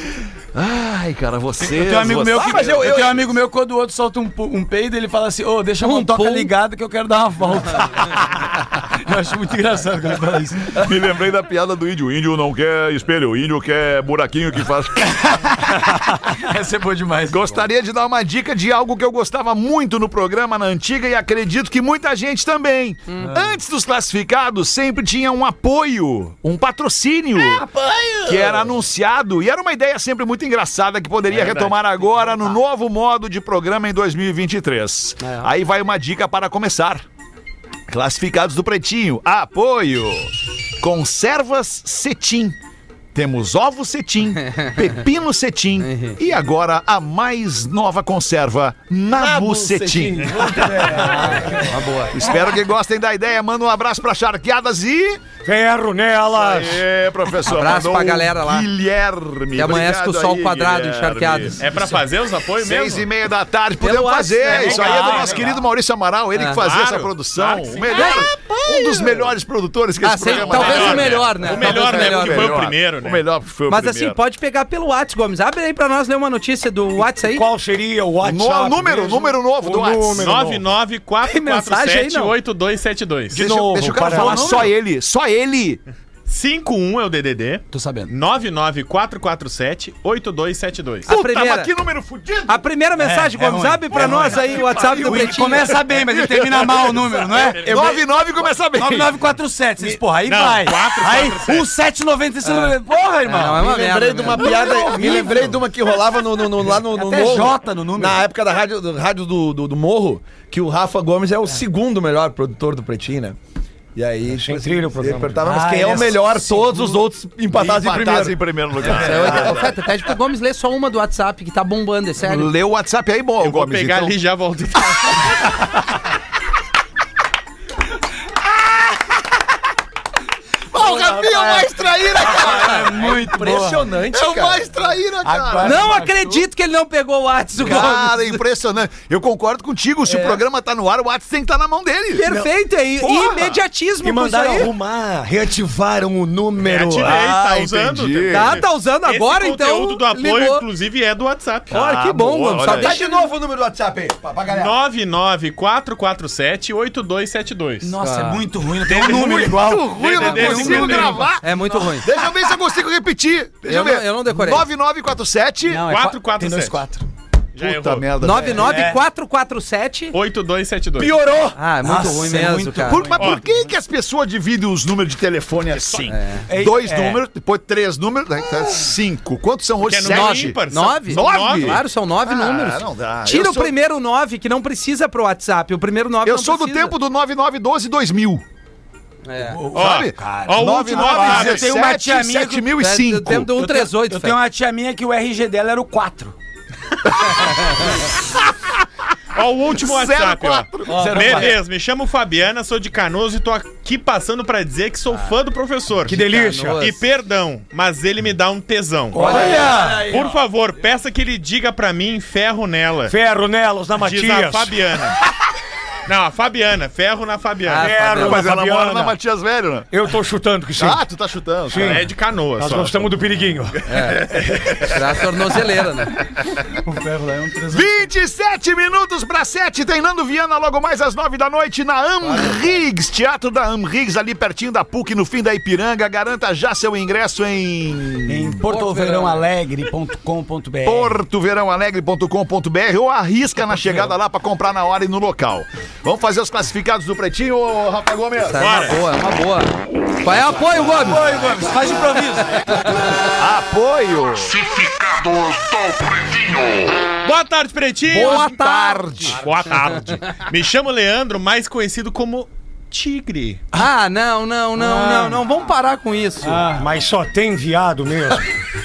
Ai, cara, você. Eu tenho um amigo meu que, Ah, mas eu- eu, eu- tenho um amigo meu que quando o outro solta um, pu- um peido, ele fala assim, ô, deixa a Um montoca pum. ligada que eu quero dar uma volta. eu acho muito engraçado quando ele fala isso. Me lembrei da piada do índio. O índio não quer espelho, o índio quer buraquinho que faz. Essa é boa demais. Gostaria de dar uma dica de algo que eu gostava muito no programa na antiga e acredito que muita gente também. Antes dos classificados, sempre tinha um apoio, um patrocínio. Que era anunciado e era uma ideia sempre muito engraçada que poderia retomar agora no novo modo de programa em 2023. Aí vai uma dica para começar. Classificados do Pretinho, apoio. Conservas Cetim. Temos ovo cetim, pepino cetim e agora a mais nova conserva, Nabu cetim. Espero que gostem da ideia. Manda um abraço pra Charqueadas e... Ferro nelas. É, professor. Abraço mandou pra o galera lá. Guilherme. Que amanhece com o Obrigado sol aí, quadrado em Guilherme. Charqueadas. É pra fazer os apoios Seis mesmo? e meia da tarde, podemos Pelo fazer. WhatsApp, isso aí é do legal, nosso legal. querido Maurício Amaral, ele É. que fazia Claro, essa produção. claro que sim. o melhor, um dos melhores produtores que Ah, esse sim, programa talvez teve. o melhor, né? O melhor, Talvez né? o Porque melhor. foi o primeiro, né? O melhor foi o Mas primeiro. assim, pode pegar pelo WhatsApp, Gomes. Abre aí pra nós ler uma notícia do WhatsApp aí. Qual seria o No, WhatsApp? número, mesmo? número novo do O WhatsApp. número novo. Tem mensagem aí, não? 99444778272. deixa, novo, deixa o cara para- falar só ele, só ele. 51 é o DDD. Tô sabendo. 994478272. Ah, A primeira, número fudido! a primeira mensagem, É, é Gomes. ruim. abre pra nós aí o WhatsApp do Pretinho. Começa bem, mas ele termina mal o número, não é? 99 começa bem. 9947, vocês, porra, aí Não, vai. quatro, aí, quatro, sete. 1795, porra, irmão. Não, é uma Me lembrei merda. de uma mesmo. piada, me lembrei de uma que rolava no, no- no- lá no, no Até Morro. J no número. Na época da rádio, do, rádio do, do, do Morro, que o Rafa Gomes é o segundo melhor produtor do Pretinho, né? E aí, tipo assim, trilha É, o ele programa. perguntava, mas Ah, quem é ele o é melhor? Todos os outros empatados, Empatados em primeiro. em primeiro lugar. Ô, Feta, É, pede pro Gomes ler só uma do WhatsApp que tá bombando, é sério. Lê o WhatsApp aí, bom, Eu vou Gomes. pegar então. ali e já volto. O Rafinha é o mais traíra, cara! É muito boa. Impressionante, cara. é traíra, Agora- Não acredito que ele não pegou o WhatsApp do Gomes. Cara, é impressionante. Eu concordo contigo. Se o programa tá no ar, o WhatsApp tem que estar na mão dele. Perfeito, é i- Porra! imediatismo E com isso mandaram aí. arrumar, reativaram o número. Ativei, Ah, tá usando. entendi. tem- Tá, tá usando Esse agora, conteúdo então. do apoio, ligou. inclusive, é do WhatsApp. Olha, que Ah, bom, boa, Gomes. olha Só aí. Dá deixa de novo o número do WhatsApp aí, pra, pra galera. 994478272. Nossa, é muito ruim, não tem um número Muito igual. ruim, eu não DDD, consigo DDD. gravar. É muito ruim. Deixa eu ver se eu consigo repetir. Deixa Eu eu ver. não- eu não decorei. 9947. Não, é Quatro, quatro, tem dois sete. quatro. Já Puta errou. merda. 99447. É. 8272. Piorou! Ah, é muito Nossa, ruim é mesmo, muito cara. Por, mas por Ó. que, que as pessoas dividem os números de telefone assim? É. Dois É. números, depois três números, né, tá cinco. Quantos são hoje? Porque é no Sete? ímpar. São Nove? nove? Claro, são nove Ah, números. não dá. Tira Eu o sou- primeiro nove, que não precisa pro WhatsApp. O primeiro nove Eu não sou do precisa. tempo do 9912-2000. É. Ó, Sabe? ó, o Nove, último nove, ah, dezessete, eu tenho uma tia minha que- É, Do tempo 7005. Tá, do Eu tenho- 138. Eu tenho uma tia minha que o RG dela era o 4. Ó, o último Zero WhatsApp, ó. quatro. Ó, Beleza, me chamo Fabiana, sou de Canoas e tô aqui passando pra dizer que sou fã do professor. Que delícia. Canoas. E perdão, mas ele me dá um tesão. Olha! Por favor, peça que ele diga pra mim ferro nela. Ferro nelas, na Diz Matias. a Fabiana. Não, a Fabiana, ferro na Fabiana. Ah, Ferro. Fabiana, Mas ela Fabiana. mora na Matias Velho, né? Eu tô chutando que sim. Ah, tu tá chutando. Sim. Ela é de canoa Nós só. gostamos do periguinho. Será a tornozeleira, né? O ferro lá é um três 27 minutos para 7, tem Nando Viana logo mais às 9 da noite na Amrigs, Teatro da Amrigs, ali pertinho da PUC, no fim da Ipiranga. Garanta já seu ingresso em Em portoverãoalegre.com.br. portoverãoalegre.com.br ou arrisca na chegada lá para comprar na hora e no local. Vamos fazer os classificados do Pretinho, ô, Rafa Gomes? Tá, é uma boa, é uma boa. Qual é o apoio, Gomes? Faz de improviso. Apoio! Boa tarde, pretinho. Boa tarde. Boa tarde. Me chamo Leandro, mais conhecido como Tigre. Ah, não, não, não, não, não. Vamos parar com isso. Ah. Mas só tem viado mesmo.